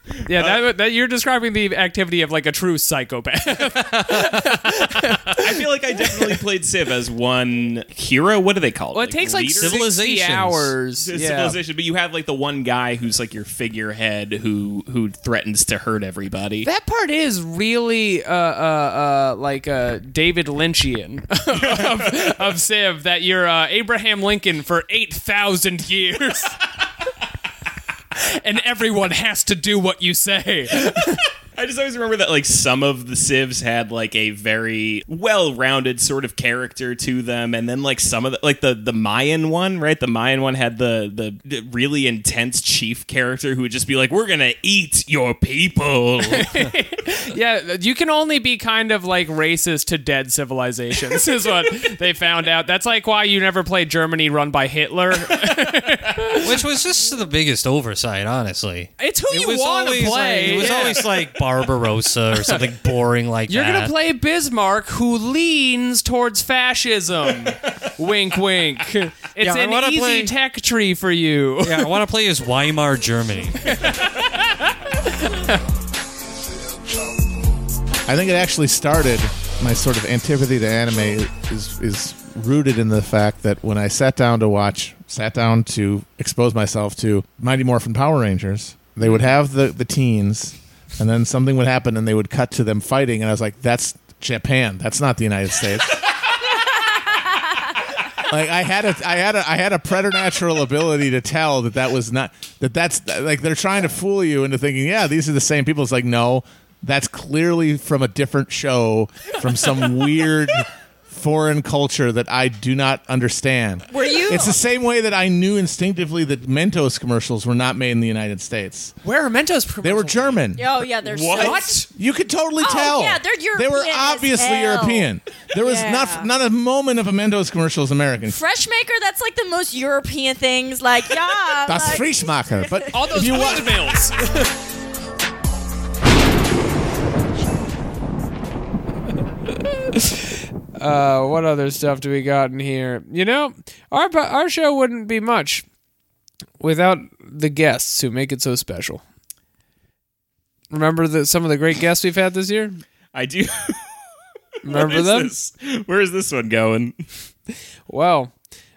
yeah, that, that you're describing the activity of like a true psychopath. I feel like I definitely played Civ as one hero. What do they call it? Well, it takes, like, leader? 60 Civilizations. hours. It's Yeah. Civilization, but you have like the one guy who's like your figurehead who who threatens to hurt everybody. That part is really uh, uh, uh, like uh, David Lynchian of, of Civ, that you're uh, Abraham Lincoln for 8,000 years. and everyone has to do what you say. I just always remember that like some of the civs had like a very well-rounded sort of character to them, and then like some of the like the the Mayan one, right? The Mayan one had the the the really intense chief character who would just be like, "We're gonna eat your people." yeah, you can only be kind of like racist to dead civilizations, is what they found out. That's like why you never played Germany run by Hitler. Which was just the biggest oversight, honestly. It's who you was want to always play. like- it was Yeah. always like Barbarossa or something boring like You're that. gonna play Bismarck, who leans towards fascism. wink, wink. It's I an wanna easy play- tech tree for you. Yeah, I want to play as Weimar Germany. I think it actually started my sort of antipathy to anime is is rooted in the fact that when I sat down to watch, sat down to expose myself to Mighty Morphin Power Rangers, they would have the the teens, and then something would happen, and they would cut to them fighting, and I was like, "That's Japan. That's not the United States." like I had a I had a I had a preternatural ability to tell that that was not that that's like they're trying to fool you into thinking yeah these are the same people. It's like no, that's clearly from a different show from some weird foreign culture that I do not understand. Were you- It's the same way that I knew instinctively that Mentos commercials were not made in the United States. Where are Mentos commercials? They were German. Oh yeah, they're so- What? You could totally Oh, tell. yeah, they're They were European as obviously hell. European. There was not not a moment of a Mentos commercial is American. Freshmaker, that's like the most European things. Like, yeah. Das like, Frischmacher. But All those if you wa- windmills. uh, what other stuff do we got in here? You know, our po- our show wouldn't be much without the guests who make it so special. Remember the, some of the great guests we've had this year? I do. Remember is them? this? Where is this one going? Well,